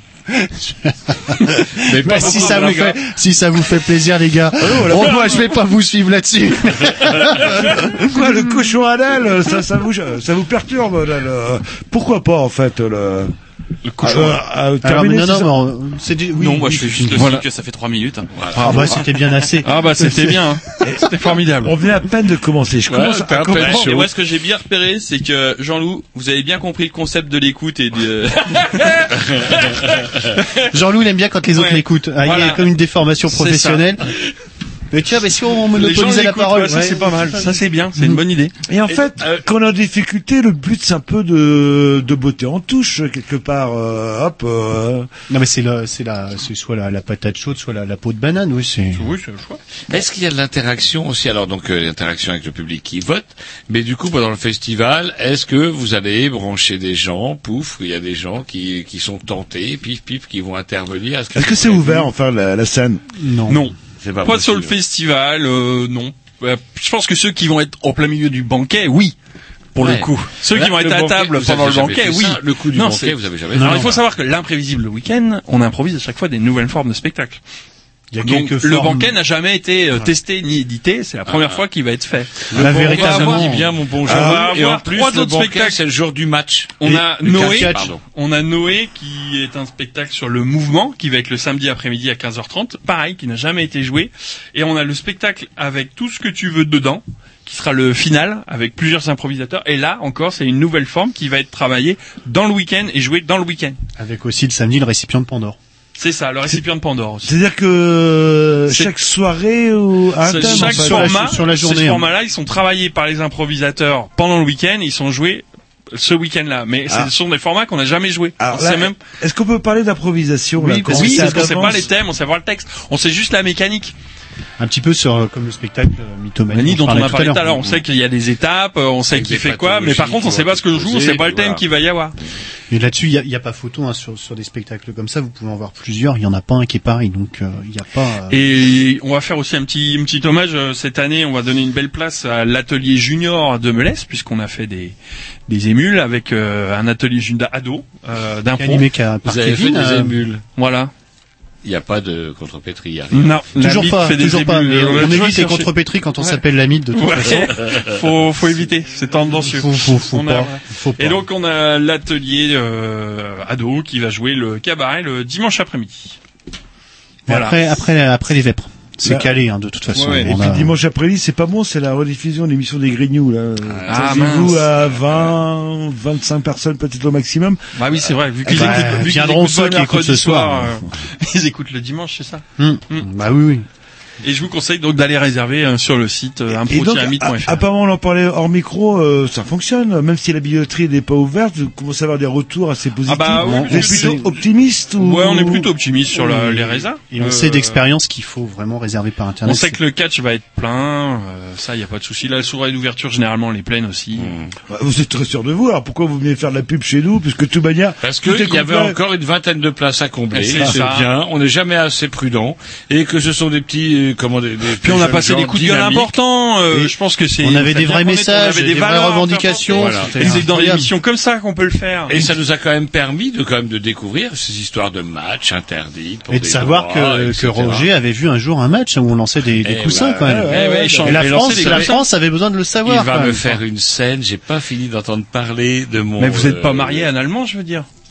Mais Bah, si, ça vous fait, si ça vous fait plaisir, les gars. Oh, Bon, moi, je vais pas vous suivre là-dessus. Quoi, le cochon à l'aile, ça, ça vous, ça vous perturbe là, le- Pourquoi pas en fait le. euh, Le cochon. Alors, mais non, non, mais on- c'est du- oui, non, moi oui. je fais juste le Voilà. signe que ça fait 3 minutes. Voilà. Ah, bah, c'était bien assez. Ah bah, c'était bien. hein. C'était formidable. on venait à peine de commencer. Je Ouais, commence t'es à un peu comprendre. chaud. Et moi, ce que j'ai bien repéré, c'est que Jean-Loup, vous avez bien compris le concept de l'écoute et de. bah. Jean-Loup, il aime bien quand les autres Ouais. l'écoutent. Ah, Il y Voilà. a comme une déformation C'est professionnelle. Mais tiens, mais si on Les gens monopolisait la l'écoutent, parole, ouais, ça ouais. c'est pas mal. Ça c'est bien, c'est une bonne idée. Et en fait, quand on est en difficulté, le but c'est un peu de, de beauté en touche quelque part. euh, hop. euh, Non, mais c'est la, c'est la, c'est soit la, la patate chaude, soit la, la peau de banane, oui, c'est. Oui, c'est le choix. Est-ce qu'il y a de l'interaction aussi Alors donc euh, l'interaction avec le public qui vote, mais du coup pendant le festival, est-ce que vous allez brancher des gens Pouf, il y a des gens qui qui sont tentés, pif pif, qui vont intervenir. Est-ce que c'est ouvert enfin la, la scène Non. Non. C'est pas, Pas sur le possible. festival, euh, non. Euh, Je pense que ceux qui vont être au plein milieu du banquet, oui. Pour Ouais. le coup. Ceux Là, qui vont le être à banquet, table vous pendant avez le jamais banquet, fait oui. ça, le coup du Non, banquet, c'est- Ah, vous avez jamais. fait Alors, ça. il faut savoir que l'imprévisible le week-end, on improvise à chaque fois des nouvelles formes de spectacle. Il y a Donc, quelques le formes. banquet n'a jamais été euh, Ouais. testé ni édité, c'est la première fois qu'il va être fait. Le La bon vérité, on va avoir- samedi, Ah, bien, mon bon on va Jean-Loup, avoir et en plus, trois le autres banquet, spectacles. c'est le jour du match. On Et- a le Noé, catch. pardon. on a Noé qui est un spectacle sur le mouvement qui va être le samedi après-midi à 15h30, pareil qui n'a jamais été joué et on a le spectacle avec tout ce que tu veux dedans qui sera le final avec plusieurs improvisateurs et là encore c'est une nouvelle forme qui va être travaillée dans le week-end et jouée dans le week-end. Avec aussi le samedi le récipient de Pandore. C'est ça, le récipient de Pandore. aussi. C'est-à-dire que euh, chaque soirée ou un Ce- thème, chaque en fait. format, sur la journée, ces hein. formats-là, ils sont travaillés par les improvisateurs pendant le week-end, ils sont joués ce week-end-là. Mais Ah. ce sont des formats qu'on n'a jamais joués. Alors on là, sait même, Est-ce qu'on peut parler d'improvisation là, oui, parce parce, que oui, ça parce qu'on sait pas avance. les thèmes, on sait voir le texte, on sait juste la mécanique. Un petit peu sur, euh, comme le spectacle euh, Mythomanie Mani dont on parlait a parlé tout à l'heure, on sait qu'il y a des étapes, euh, on sait Avec qui des fait quoi, mais par pathologies contre, on qui sait vont pas ce que je être joue, on sait posées, pas le puis thème voilà. qu'il va y avoir. Et là-dessus, il n'y a, il y a pas photo hein, sur, sur des spectacles comme ça. Vous pouvez en voir plusieurs. Il y en a pas un qui est pareil, donc euh, il n'y a pas. euh, Et on va faire aussi un petit, un petit hommage euh, cette année. On va donner une belle place à l'atelier junior de Melès, puisqu'on a fait des, des émules avec euh, un atelier junior ado euh, d'impro. Animé qu'à- par Vous avez fait Kevin, des euh, émules. Voilà. Il n'y a pas de contrepétrie, il y a rien. Non, la toujours bite pas, fait des toujours pas. émules. mais On va on toujours évite les chercher. contre-pétries quand on Ouais. s'appelle l'ami de toute Ouais. façon. faut, faut éviter, c'est tendancieux. Faut- faut- faut On a- pas, faut Et pas. donc on a l'atelier euh, ado qui va jouer le cabaret le dimanche après-midi. Mais Voilà. Après, après, après les vêpres. C'est Bah, calé, hein, de toute façon. Et On puis a- dimanche après-midi, c'est pas bon, c'est la rediffusion de l'émission des Grignoux. Là. Ah, vous mince. à 20, 25 personnes peut-être au maximum. Bah oui, c'est vrai. Vu Eh Ah qu'ils ben, bah, écoutent, vu qu'ils viendront écoutent ceux pas qui mercredi écoutent ce soir. euh, ils écoutent le dimanche, c'est ça. Hmm. Bah oui, oui. Et je vous conseille donc d'aller réserver euh, sur le site euh, Et donc, impro-mythe.fr. a- apparemment, on en parlait hors micro, euh, ça fonctionne. Même si la billetterie n'est pas ouverte, vous commencez à avoir des retours assez positifs. bah oui, Vous parce êtes que plutôt c'est- optimiste ou... Ouais, on est plutôt optimiste sur la- Et- les résas. Et on Euh, sait d'expérience qu'il faut vraiment réserver par On internet. sait que le catch va être plein, euh, ça y a pas de souci. La soirée d'ouverture généralement elle est pleine aussi. Mmh. Bah, Vous êtes très sûr de vous, alors pourquoi vous venez faire de la pub chez nous Puisque tout manière... Parce tout est qu'il y avait complet. encore une vingtaine de places à combler, Et c'est et c'est ça. bien. On n'est jamais assez prudent, et que ce sont des petits, euh, comment des, des Puis on des a jeunes passé gens des coups de gueule dynamiques. importants. euh, je pense que c'est. on avait ça des vient vrais qu'on est- on messages, avait des vraies valeurs à faire revendications, porter. c'était Et c'est dans des incroyable. missions comme ça qu'on peut le faire. Et ça nous a quand même permis de quand même de découvrir ces histoires de matchs interdits. Pour Et de des savoir droits, que, etc. que Roger avait vu un jour un match où on lançait des, des Eh coussins bah, quand même. ouais, ouais, ouais, et ouais, la il France, lançait des la coussins. France avait besoin de le savoir. Il va quand me même. faire une scène. J'ai pas fini d'entendre parler de mon. Mais vous n'êtes pas euh, marié en allemand, je veux dire.